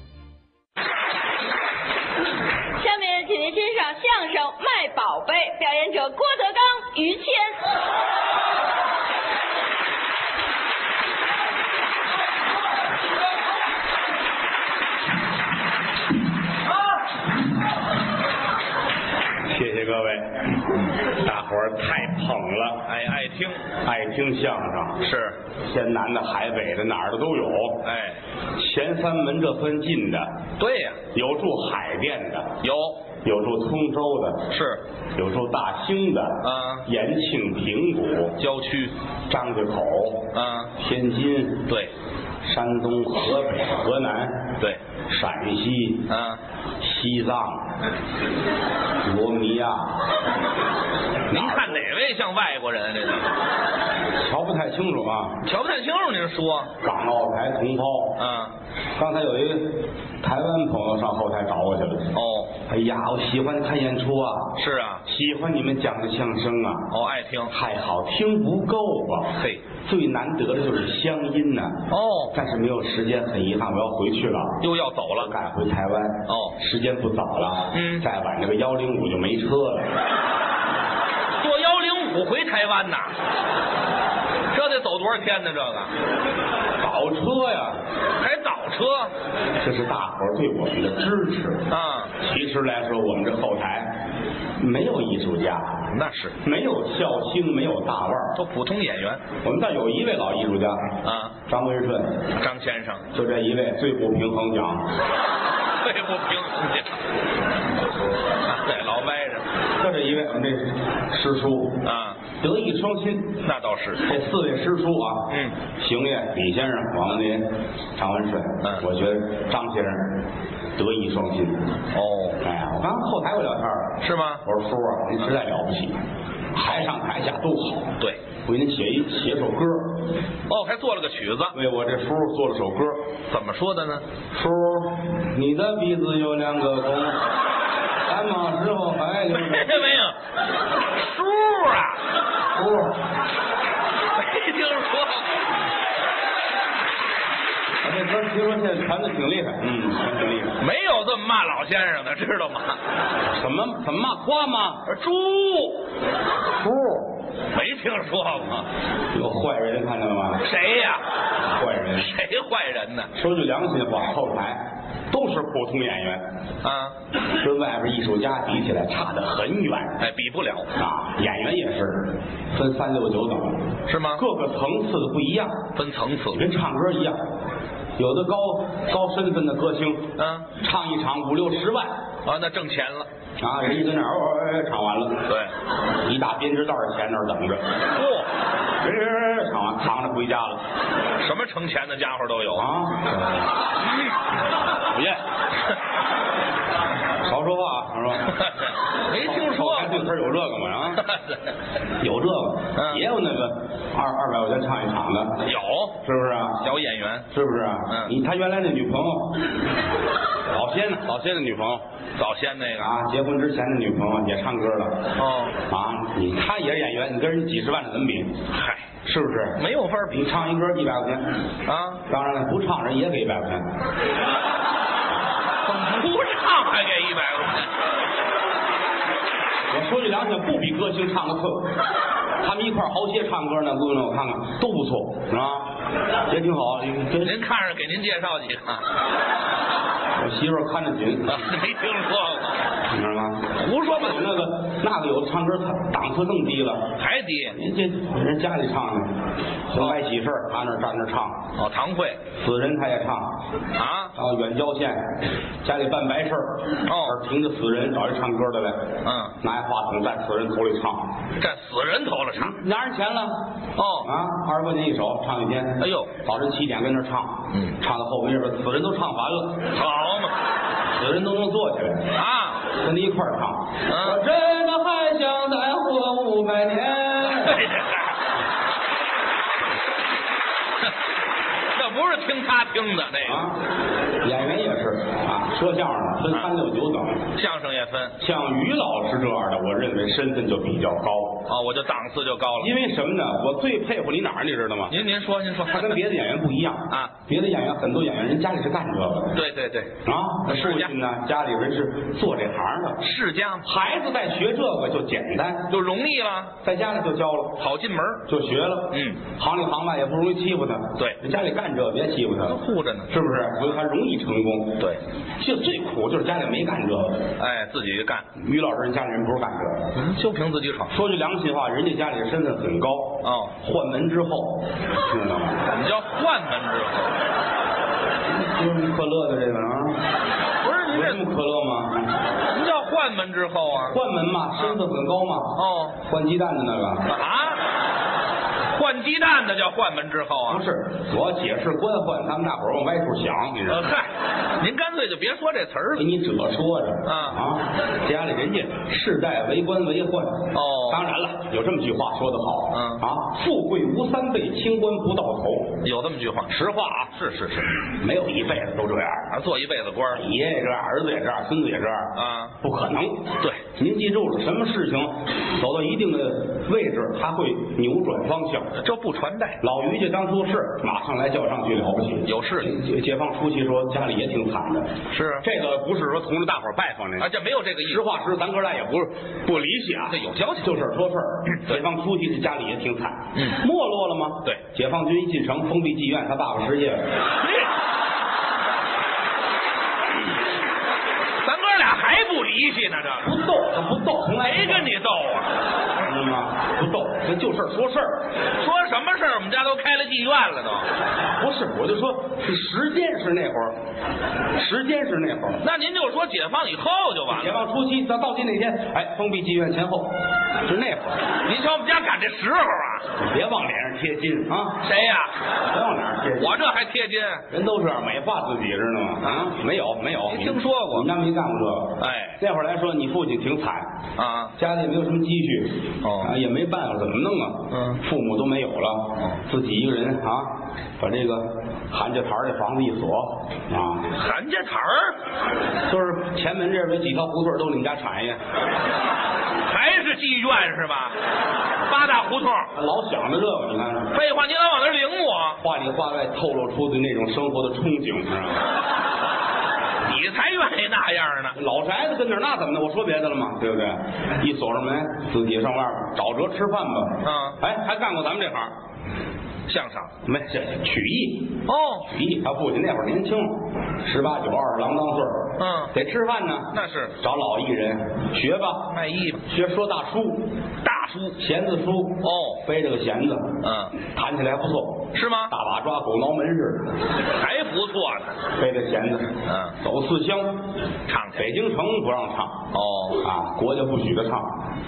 下面请您欣赏相声《卖宝贝》，表演者郭德纲、于谦。谢谢各位，大伙儿太捧了，爱爱听，爱听相声是，天南的、海北的，哪儿的都有。哎，前三门这分近的，对呀、有住海淀的，有有住通州的，是有住大兴的，嗯延庆、平谷、郊区，张家口、嗯，天津、对山东、河北、河南、对，陕西、嗯，西藏、罗尼亚，您看哪位像外国人？这个瞧不太清楚啊。瞧不太清楚，您说，港澳台同胞，嗯，刚才有一个台湾朋友上后台找我去了。哦，哎呀，我喜欢看演出啊，是啊，喜欢你们讲的相声啊，哦，爱听，太好听不够啊。嘿，最难得的就是乡音呐、哦，但是没有时间，很遗憾，我要回去了，又要走我了，赶回台湾。哦时间不早了，嗯再晚这个幺零五就没车了。 坐幺零五回台湾呐，这得走多少天呢？这个倒车呀，还倒车这是大伙儿对我们的支持。啊？其实来说，我们这后台没有艺术家，那是，没有笑星，没有大腕儿。都普通演员我们倒有一位老艺术家，啊，张文顺，张先生， 就这一位最不平衡奖，对不平衡 家，对，老歪着就这一位我们这师叔，啊，德艺双馨。那倒是，这四位师叔啊，嗯，邢爷、李先生、王林、张文顺，嗯我觉得张先生德艺双馨。哦，哎呀，我刚后台我聊天儿，是吗？我说叔啊，您实在了不起，台上台下都好，对，我给您写一写首歌，哦，还做了个曲子，为我这叔做了首歌，怎么说的呢？叔，你的鼻子有两个孔，感冒时候还有没 没有，叔啊，叔，没听说这歌听说现在传的挺厉害，嗯，传挺厉害。过，没有这么骂老先生的，知道吗？什么怎么骂花吗？猪，叔，没听说过，有坏人看见了吗？谁呀、坏人。谁坏人呢？说句良心话，后台都是普通演员，啊，跟外边艺术家比起来差得很远哎，比不了，啊。演员也是分三六九等，是吗？各个层次的不一样，分层次，跟唱歌一样，有的高高身份的歌星，呃啊唱一场五六十万啊，那挣钱了，啊，人一跟那儿哦哎哎唱完了，对，一大编织袋儿钱那儿等着，嚯、哎唱完扛着回家了什么成钱的家伙都有， 啊！讨厌， 少说话啊，少说话。 没听说后台对词儿有这个吗？啊，过，有这个，嗯也有那个二二百块钱唱一场的，有是不是啊？小演员。是不是啊？嗯你他原来那女朋 友，老先呢，老先的女朋友早先那个啊，结婚之前的女朋友也唱歌了哦，啊，你他也是演员，你跟人几十万的怎么比？嗨，是不是？没有法比你唱一歌一百块钱，啊，当然了，不唱人也给一百块钱，不唱还给一百块钱，我说句良心，不比歌星唱的次。他们一块儿熬夜唱歌呢，姑娘我看看都不错，是吧？也挺好，跟您看着给您介绍几个， 啊我媳妇儿看着紧，没听说你知道吗？过，胡说八有那个那个有唱歌档次更低了，还低人家人家里唱去，红白喜事儿他那儿站那儿唱，哦，堂会死人他也唱，啊，然后远郊县家里办白事儿，哦停着死人找一唱歌的来，嗯，拿一话筒在死人头里唱，站死人头了唱拿人钱了。哦，啊，二十块钱一首，唱一天。哎呦，早晨七点跟那儿唱，嗯唱到后半夜说死人都唱完了，好嘛死人都能坐起来。啊，跟他一块儿唱。嗯我真的还想再活五百 年。那不是听他听的那个，啊，演员也是啊，说相声的分三六九等，相声也分像于老师这样的，我认为身份就比较高。啊，我就档次就高了。因为什么呢？我最佩服你哪儿，你知道吗？您您说您说， 他跟别的演员不一样啊，别的演员很多演员人家里是干这个的对对对，啊，那世父家亲呢家里人是做这行的，世家孩子再学这个就简单，就容易了，在家里就教了。好进门儿，就学了，嗯，行里行外也不容易欺负他，对人家里干这别欺负他都了，护着呢。是不是？所以他容易成功。对，就最苦就是家里没干这个。哎，自己干，于老师人家里人不是干这个的，就凭自己闯。说句良心话，人家家里身份很高，哦，换门之 后，知道吗？你叫换门之后，就是可乐的这个啊，不是有这么可乐吗？什么叫换门之后啊？换门嘛，身份很高嘛。哦换鸡蛋的那个啊，换鸡蛋的叫换门之后不啊？是，我要解释官换，他们大伙儿往歪处想，你知道呃，吗？嗨，您干脆就别说这词儿给了。你折说着啊家里人家世代为官为宦哦当然了，有这么句话说得好，嗯啊，富贵无三辈，清官不到头。有这么句话，实话啊，是是是，没有一辈子都这样，啊，做一辈子官儿爷爷这样，儿子也这样，孙子也这样啊不可能。对，您记住了，什么事情走到一定的位置，他会扭转方向。这不传代，老于家当初是马上来叫上去了不起，有势力解解放初期时候家里也挺惨的，是啊这个不是说同着大伙儿拜访这个啊，这没有这个意实思。话实，咱哥俩也不是不理解啊，这有交情就事儿说事儿。解放初期这家里也挺惨，嗯没落了吗？对解放军一进城，封闭妓院，他爸爸失业了，咱哥俩还不离析呢，这个 不斗，他不斗，从来谁跟你你斗啊？知道吗？不斗，他就事儿说事儿。说什么事儿？我们家都开了妓院了都。不是，我就说时间是那会儿，时间是那会儿。那您就说解放以后就完解了。放初期到到今那天，哎，封闭妓院前后是那会儿，您瞧我们家赶这时候啊？别往脸上贴金啊，谁呀、别往脸上贴金。我这还贴金？人都是这样美化自己，知道吗？啊，没有没有，没听说过你们家没干过这个。哎那会儿来说，你父亲挺惨，啊，家里也没有什么积蓄，哦啊，也没办法，怎么弄啊？嗯哦父母都没有了，自己一个人啊，把这个韩家台儿这房子一锁啊，韩家台儿就是前门这边有几条胡同都是你们家产业，还是妓院是吧？八大胡同，老想着这个，你看。废话，你老往那儿领我，话里话外透露出的那种生活的憧憬，知道吗？你才愿意那样呢。老宅子跟那儿那怎么的？我说别的了吗？对不对？一锁上门，自己上外边找辙吃饭吧。嗯哎，还干过咱们这行，相声没这曲艺，哦，曲艺。他父亲那会儿年轻，十八九、二十郎当岁儿，嗯得吃饭呢。那是找老艺人学吧，卖艺吧，学说大书，大叔弦子书，哦，背着个弦子，嗯，弹起来不错，是吗大？把抓狗挠门似还不错呢，的，背着弦子，嗯，走四乡，唱去北京城不让唱。哦，啊，国家不许他唱，